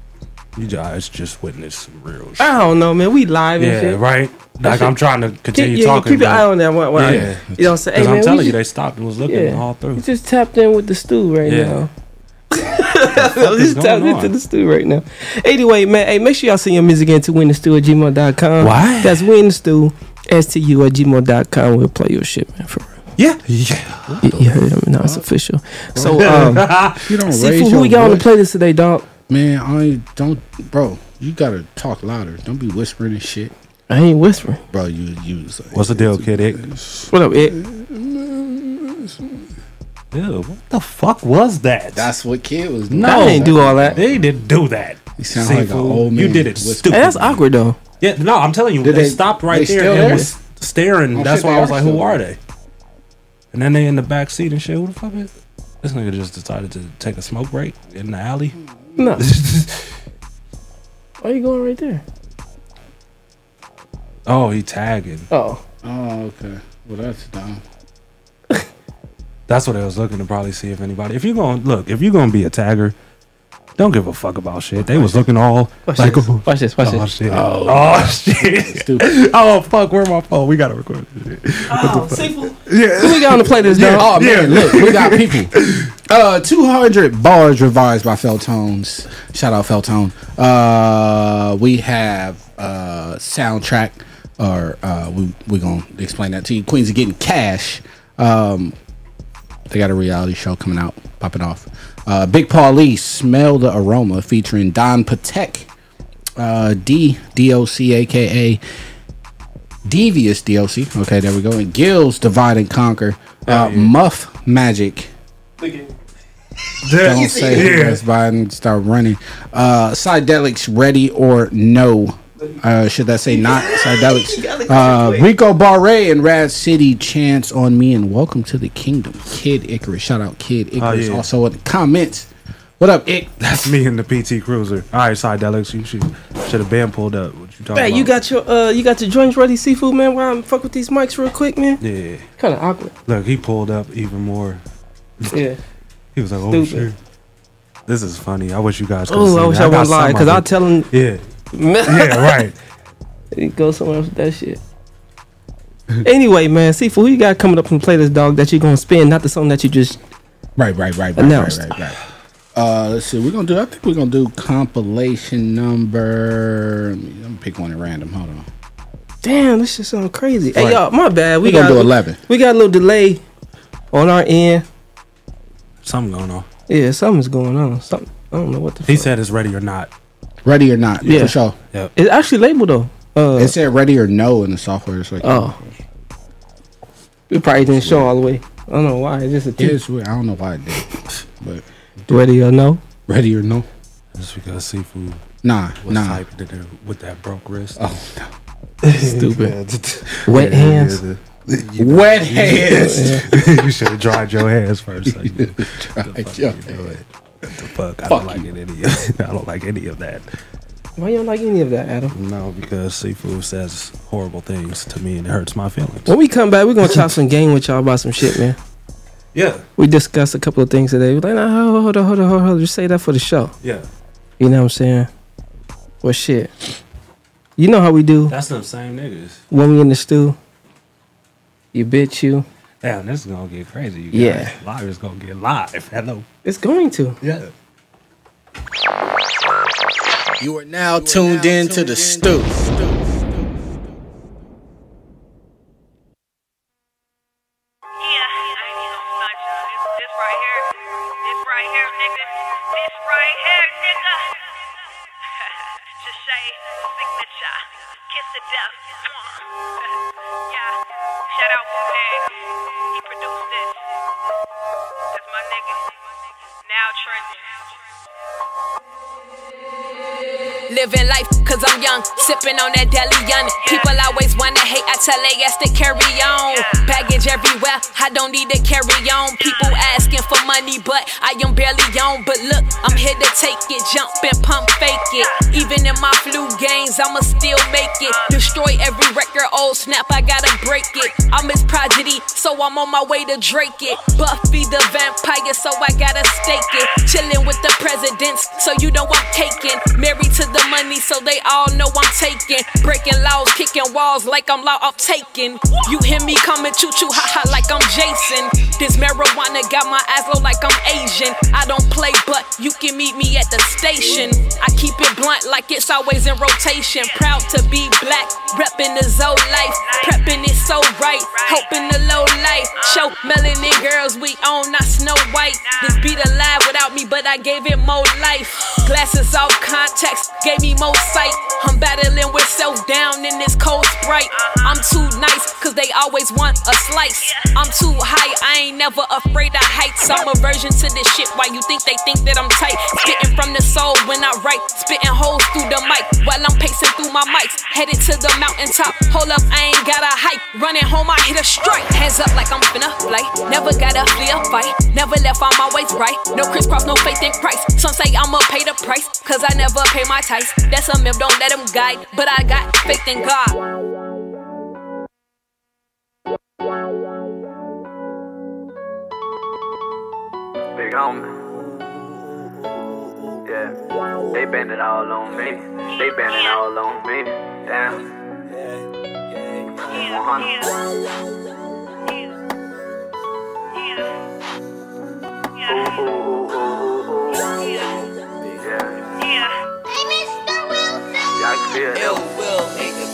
you guys just witnessed some real shit. I don't know, man. We live and yeah, shit. right. Like shit- I'm trying to continue Keep, yeah, talking. keep your eye on that one. one. Yeah. You know what I'm saying? Hey, Because man, I'm we telling you, just, they stopped and was looking Yeah. all through. we just tapped in with the stew right Yeah. now. I'm is just going tapped into on? the stew right now. Anyway, man, hey, make sure y'all send your music in to winthestu at gmail.com. Why? That's winthestu, S-T-U at gmail.com. We'll play your shit, man, for real. Yeah, yeah. You, you heard him. Now it's official. So, um, You don't see, raise who your we got on the voice. playlist today, dog? Man, I ain't- don't bro, you gotta talk louder. Don't be whispering and shit. I ain't whispering. Bro, you use like, What's the deal, kid? Ick? What up, Ed? Ew, what the fuck was that? that's what kid was doing. no. I didn't do all that. Hey, they didn't do that. You sound like an Seafood. old You man did it whispering. stupid. that's awkward, though. Yeah, no, I'm telling you, Did they, they- stopped right they there still and there? was staring. Oh, That's shit, why they I was are like, who still are there. they? And then they in the back seat and shit. Who the fuck is this nigga? Just decided to take a smoke break in the alley. No. Why you going right there? Oh, he tagging. Oh. Oh, okay. Well that's dumb. That's what I was looking to probably see if anybody. If you're gonna look, if you're gonna be a tagger, don't give a fuck about shit. They was looking all Watch like, this. oh, Watch this. Watch this. shit, oh, shit, Stupid. oh fuck, where my phone? We gotta record. this. Oh, Seafood. Who we got on the playlist, dog? Oh man, look, we got people. Uh, 200 bars revised by Feltones. Shout out Feltone. Uh, we have uh soundtrack, or uh, we we gonna explain that to you. Queens are getting cash. Um, they got a reality show coming out, popping off. Uh, Big Paulie, smell the aroma, featuring Don Patek. Uh, D D O C A K A. Devious DLC. Okay, there we go. And Gills Divide and Conquer. Uh, Muff Magic. Don't say who that's by and start running. Uh, psychedelics ready or no? Uh, should I say not psychedelics? Uh, Rico Barre and Rad City Chance on me and welcome to the kingdom. Kid Icarus. Shout out Kid Icarus. Oh, yeah. Also in the comments. What up, Ick? That's me and the PT Cruiser. All right, psychedelics. You should should have been pulled up. What you talking Hey, about? you got your uh, you got your joints ready, seafood man. Why I'm fuck with these mics real quick, man? Yeah. Kind of awkward. Look, he pulled up even more. Yeah. He was like, "Oh Stupid. shit, this is funny." I wish you guys. could Oh, I wish I got wasn't lying because some I'll of tell him. it. Yeah. Yeah. Right. go somewhere else with that shit. anyway, man, seafood, who you got coming up and play this dog that you gonna spin, not the song that you just. Right, right, right, right, right, Announced. right, right. Uh, let's see. We're gonna do. I think we're gonna do compilation number. let me- I'm gonna pick one at random. Hold on. Damn, this shit sound crazy. Hey Right. y'all, my bad. We We're gonna got do 11. We got a little delay on our end. Something going on. Yeah, something's going on. Something I don't know what the. He fuck. said it's ready or not. Ready or not? Yeah. For sure. it's actually labeled though. Uh, It said ready or no in the software. It's like oh, it probably didn't show all the way. I don't know why. It's just a It t- is weird. I don't know why it did, but ready or no. ready or no? Just because seafood Nah, was nah. typed in there with that broke wrist. Oh, no. Stupid. Wet hands. Wet hands. you should have dried your hands first. Like, what the fuck your you doing? What the fuck? I Fuck don't like it any. Of, I don't like any of that. Why you don't like any of that, Adam? Mm. No, because seafood says horrible things to me and it hurts my feelings. When we come back, we're gonna chop some game with y'all about some shit, man. Yeah, We discussed a couple of things today. We're like, nah, hold on, hold on, hold on, hold on. Just say that for the show. yeah. You know what I'm saying? Well, shit. You know how we do That's them same niggas. when we in the stew. You bitch, you. Damn, this is gonna get crazy. You Yeah. guys. live is gonna get live. Hello. It's going to. Yeah. You are now tuned in to the stew. Yeah, I need no sunshine. This, this right here, this right here, nigga, this right here, nigga. Just say signature, kiss of death. yeah, shout out Wu Tang. He produced this. That's my nigga. Now trending. Living life, cause I'm young, sipping on that deli young. People always wanna hate, I tell they yes to carry on. Baggage everywhere, I don't need to carry on. People asking for money, but I am barely on. But look, I'm here to take it, jump and pump fake it. Even in my flu games, I'ma still make it. Destroy every record, old snap, I gotta break it. I'm his prodigy, so I'm on my way to Drake it. Buffy the vampire, so I gotta stake it. Chillin' with the presidents, so you know I'm taking. Married to the money, so they all know I'm taking. Breaking laws, kicking walls like I'm law, I'm taking. You hear me coming choo choo, haha, like I'm Jason. This marijuana got my eyes low like I'm Asian. I don't play, but you can meet me at the station. I keep it blunt like it's always in rotation. Proud to be black, repping the Zoe life. Prepping it so right, hoping the low life. Show melanin girls we own, not Snow White. This beat alive without me, but I gave it more life. Glasses off context, gave me more sight. I'm battling with self down in this cold sprite. I'm too nice, cause they always want a slice. I'm too high, I ain't never afraid of heights. I'm aversion to this shit, why you think they think that I'm tight? Spitting from the soul when I write, spitting holes through the mic while I'm pacing through my mics. Headed to the mountaintop, hold up, I ain't got a hype. Running home, I hit a strike. Hands up like I'm finna fly. Never gotta flee a fight, never left, I'm always right. No crisscross, no faith in Christ. Some say I'ma pay the price, cause I never pay my tithes. That's a myth, don't let them guide. But I got faith in God. Big homie. Yeah, they been it all on me. They been it all on me. Damn. 100. Ooh, ooh, ooh, ooh, ooh. Yeah, y'all feel that?